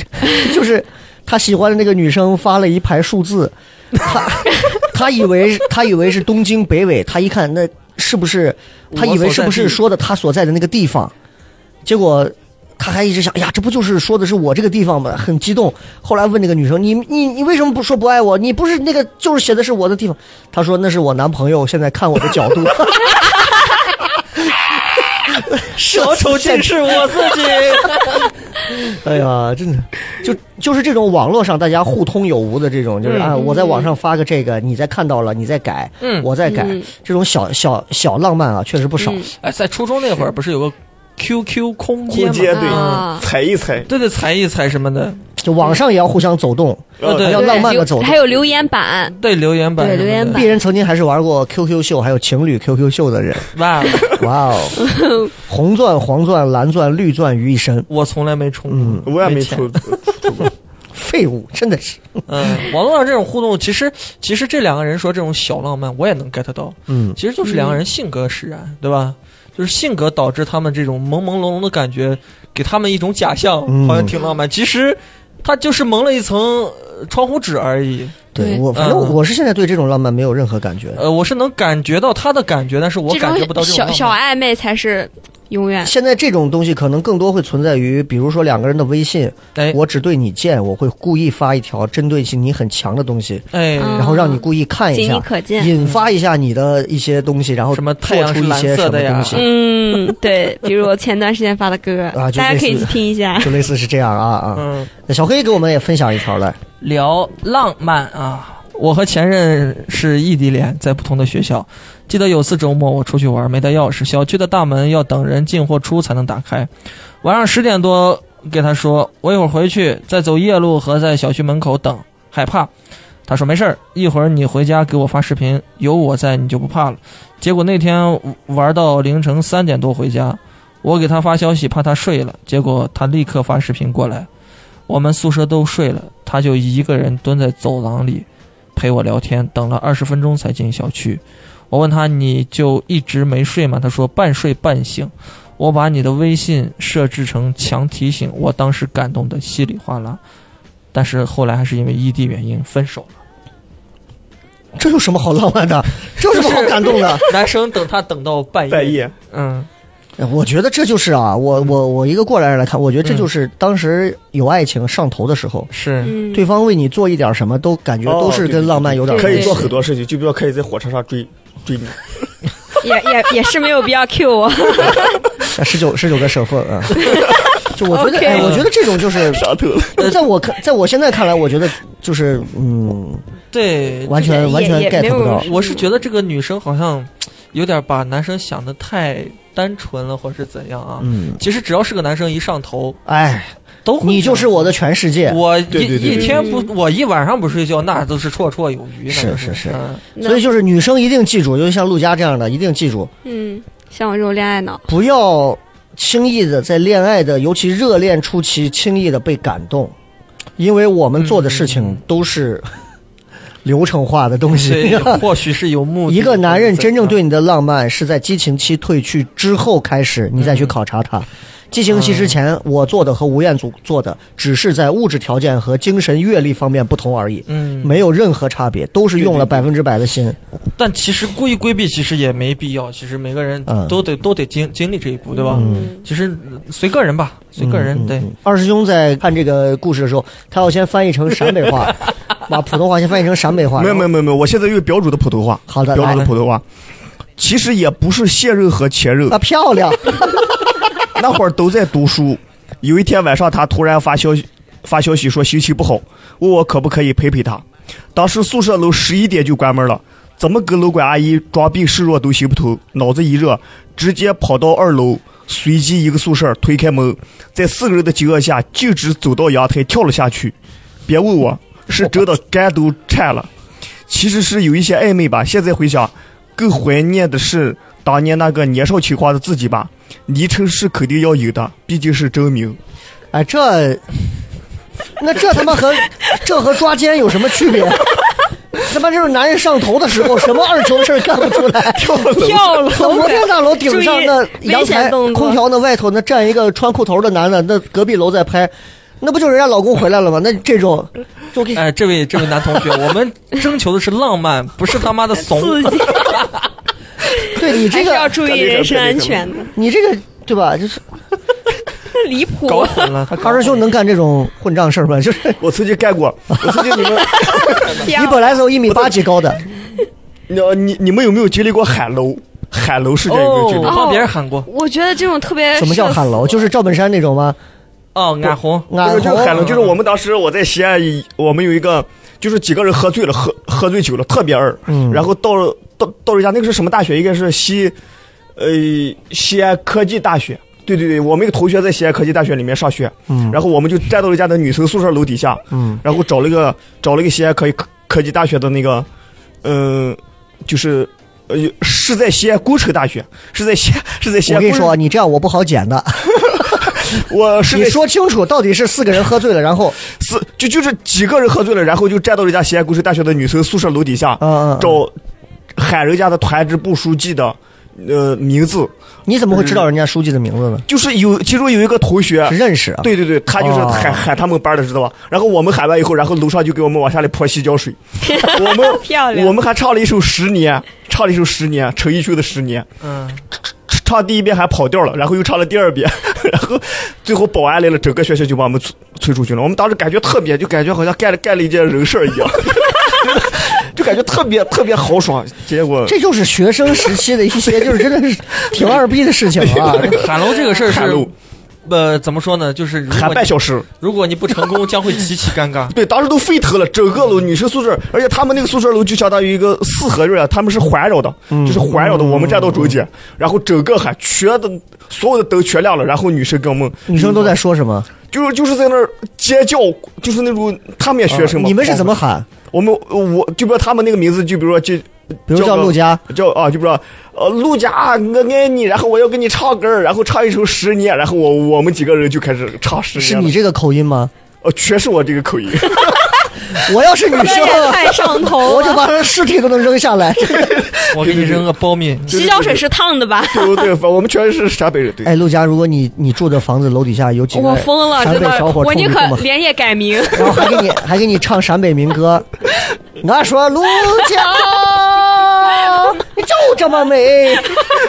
就是他喜欢的那个女生发了一排数字，他他以为他以为是东京北纬，他一看那是不是他以为是不是说的他所在的那个地方，结果。他还一直想，哎呀，这不就是说的是我这个地方吗？很激动。后来问那个女生，你你你为什么不说不爱我？你不是那个就是写的是我的地方？她说那是我男朋友现在看我的角度。小丑竟是我自己。 哎呀，真的，就就是这种网络上大家互通有无的这种，就是啊，我在网上发个这个，你再看到了，你再改， 嗯我再改嗯，这种小小小浪漫啊，确实不少。哎，在初中那会儿不是有个 QQ 空间空吗？间对嗯啊踩一踩，对对，踩一踩什么的，就网上也要互相走动，呃对要浪漫的留走动还。有留言板，对留言板对什么的，留言板鄙人曾经还是玩过 QQ 秀，还有情侣 QQ 秀的人，哇，哇哦，红钻、黄钻、蓝钻、绿钻于一身，我从来没充过，嗯我也没钱出。废物，真的是，嗯，网络上这种互动，其实其实这两个人说这种小浪漫，我也能 get 到，嗯，其实就是两个人性格使然，对吧？就是性格导致他们这种朦朦胧胧的感觉，给他们一种假象，嗯好像挺浪漫，其实他就是蒙了一层呃窗户纸而已。对对我反正嗯我是现在对这种浪漫没有任何感觉，呃，我是能感觉到他的感觉，但是我感觉不到种这种小浪小漫暧昧才是永远。现在这种东西可能更多会存在于，比如说两个人的微信，哎我只对你见，我会故意发一条针对性你很强的东西，哎，嗯然后让你故意看一仅你下，可见引发一下你的一些东西，然后什么做太阳出是一蓝些什色么的呀东西，嗯，对，比如我前段时间发的歌， 啊就大家可以类似去听一下。就类似是这样啊啊。嗯，那小黑给我们也分享一条来，聊浪漫啊。我和前任是异地恋，在不同的学校。记得有次周末我出去玩，没带钥匙，小区的大门要等人进或出才能打开。晚上十点多给他说，我一会儿回去，再走夜路和在小区门口等，害怕。他说没事儿，一会儿你回家给我发视频，有我在你就不怕了。结果那天玩到凌晨三点多回家，我给他发消息怕他睡了，结果他立刻发视频过来，我们宿舍都睡了，他就一个人蹲在走廊里陪我聊天，等了二十分钟才进小区。我问他：“你就一直没睡吗？”他说：“半睡半醒。”我把你的微信设置成强提醒，我当时感动的稀里哗啦，但是后来还是因为异地原因分手了。这有什么好浪漫的？这有什么好感动的？ 男生等他等到半夜，半夜，嗯，哎我觉得这就是啊，我我我一个过来人来看，我觉得这就是当时有爱情上头的时候，是，嗯，对方为你做一点什么，都感觉哦都是对跟对浪漫有点可关以系做很多事情，就比如说可以在火车上追追 你。也也也是没有必要 Q 我。十九十九个省份 啊。就我觉得 OK 哎，我觉得这种就 是，上头了，在我看，在我现在看来，我觉得就是，嗯，对，完全也完全也 get 没有不到。我是觉得这个女生好像有点把男生想的太单纯了，或是怎样啊？嗯，其实只要是个男生一上头，哎，都会你就是这样我的全世界。我一对对对一对天不，我一晚上不睡觉，那都是绰绰有余。是那都是是 嗯所以就是女生一定记住，尤其像陆佳这样的，一定记住，嗯，像我这种恋爱脑，不要轻易的在恋爱的，尤其热恋初期，轻易的被感动，因为我们做的事嗯情都是 流程化的东西。 对，或许是有目的。一个男人真啊正或者对你的浪漫，是在激情期褪去之后开始，你再去考察嗯他。激情期之前，我做的和吴彦祖做的，只是在物质条件和精神阅历方面不同而已，怎样，嗯，没有任何差别，都是用了百分之百的心。但其实故意规避，其实也没必要。其实每个人嗯都得都得经经历这一步，对哦吧？嗯其实呃随个人吧，随个人。对，二师兄在看这个故事的时候，他要先翻译成陕北 话，把普通话先翻译成陕北话。没有没有有，没有没有，我现在用标准的普通话，好的，标准来的普通话。其实也不是现任和前任啊，，漂亮， 那会儿都在读书。有一天晚上，他突然发消息，发消息说心情不好，问我可不可以陪陪他。当时宿舍楼十一点就关门了，怎么跟楼管阿姨装病示弱都行不通，脑子一热，直接跑到二楼，随机一个宿舍推开门，在四个人的惊愕下，径直走到阳台跳了下去。别问我是真的肝都颤了，其实是有一些暧昧吧。现在回想，更怀念的是当年那个年少轻狂的自己吧。昵称是肯定要有的，毕竟是真名。哎，这，那这他妈和这和抓奸有什么区别？他妈这种男人上头的时候，什么二球事儿干不出来？跳楼，跳楼那摩天大楼顶注上意那危阳险台动作空调那外头那站一个穿裤头的男的，那隔壁楼在拍，那不就是人家老公回来了吗？那这种，就给哎，这位这位男同学，我们征求的是浪漫，不是他妈的怂。刺激，对哦 你还这是要个，注意人身安全的，你这个对吧？就是离谱。啊搞混了，哦他搞混二了师兄能干这种混账事儿吗？就是我曾经干 过，我曾经你们，天你本来都一米八几 高的， 你你你们有没有经历过喊楼？喊楼事件有没有经历我哦过？帮别人哦喊过我觉得这种特别怎么叫社死喊楼？就是赵本山那种吗？哦，眼红。俺就是红喊楼，就是我们当时我在西安，我们有一个就是几个人喝醉了，喝喝醉酒了，特别二，嗯然后到了到到人家那个是什么大学？应该是西，呃，西安科技大学。对对对，我们一个同学在西安科技大学里面上学，嗯然后我们就站到了人家的女生宿舍楼底下，嗯然后找了一个找了一个西安科科科技大学的那个，嗯、就是呃是在西安工程大学，是在西安是在西我安跟工你程。说啊，你这样我不好剪的。我是你在说清楚，到底是四个人喝醉了，然 后四就就是几个人喝醉了，然后就站到人家西安工程大学的女生宿舍楼底下，嗯嗯嗯，找喊人家的团支部书记的呃名字，你怎么会知道人家书记的名字呢？就是有其中有一个同学是。认识啊？，嗯对对对，他就是哦喊、喊他们班的，知道吧？然后我们喊完以后，然后楼上就给我们往下来泼洗 脚水。我们漂亮我们还唱了一首《十年》，唱了一首《十年》，陈奕迅的《十年》。嗯，唱第一遍还跑调了，然后又唱了第二遍， 然后最后保安来了，整个学校就把我们催催出去了。我们当时感觉特别，就感觉好像干了干了一件人事儿一样， 就感觉特别特别豪爽。结果这就是学生时期的一些，就是真的是挺二逼的事情 啊。喊楼这个事儿喊楼是，呃，怎么说呢？就是如喊果半小时，如果你不成功，将会极其尴 尬。对，当时都沸腾了，整个楼女生宿舍，而且他们那个宿舍楼就相当于一个四合院，他们是环绕的，就是环绕的，我们站到中间，然后整个喊全的所有的灯全亮了，然后女生跟我们女生都在说什么？就是就是在那儿尖叫，就是那种他们也学生嘛。啊你们是怎么喊？我们我就比如他们那个名字，就比如说就比如叫陆佳，叫啊，就比如说呃陆佳，我爱你，然后我要给你唱歌儿，然后唱一首《十年》，然后我我们几个人就开始唱《十是年》你了，这个口音 吗？呃，全是我这个 口音，我要是女这 生，也哎太上头了。我就把她的尸体都能扔下来。 我给你嗯扔个苞米，洗脚水是烫的吧？对不对？反我们全是陕北人，对。哎，陆佳，如果你你住的房子楼底下有几个我疯了，陕真北的，小伙我冲你宁这么可连夜改名。 然后还给你还给你唱陕北民歌，俺说陆家，你就这么美，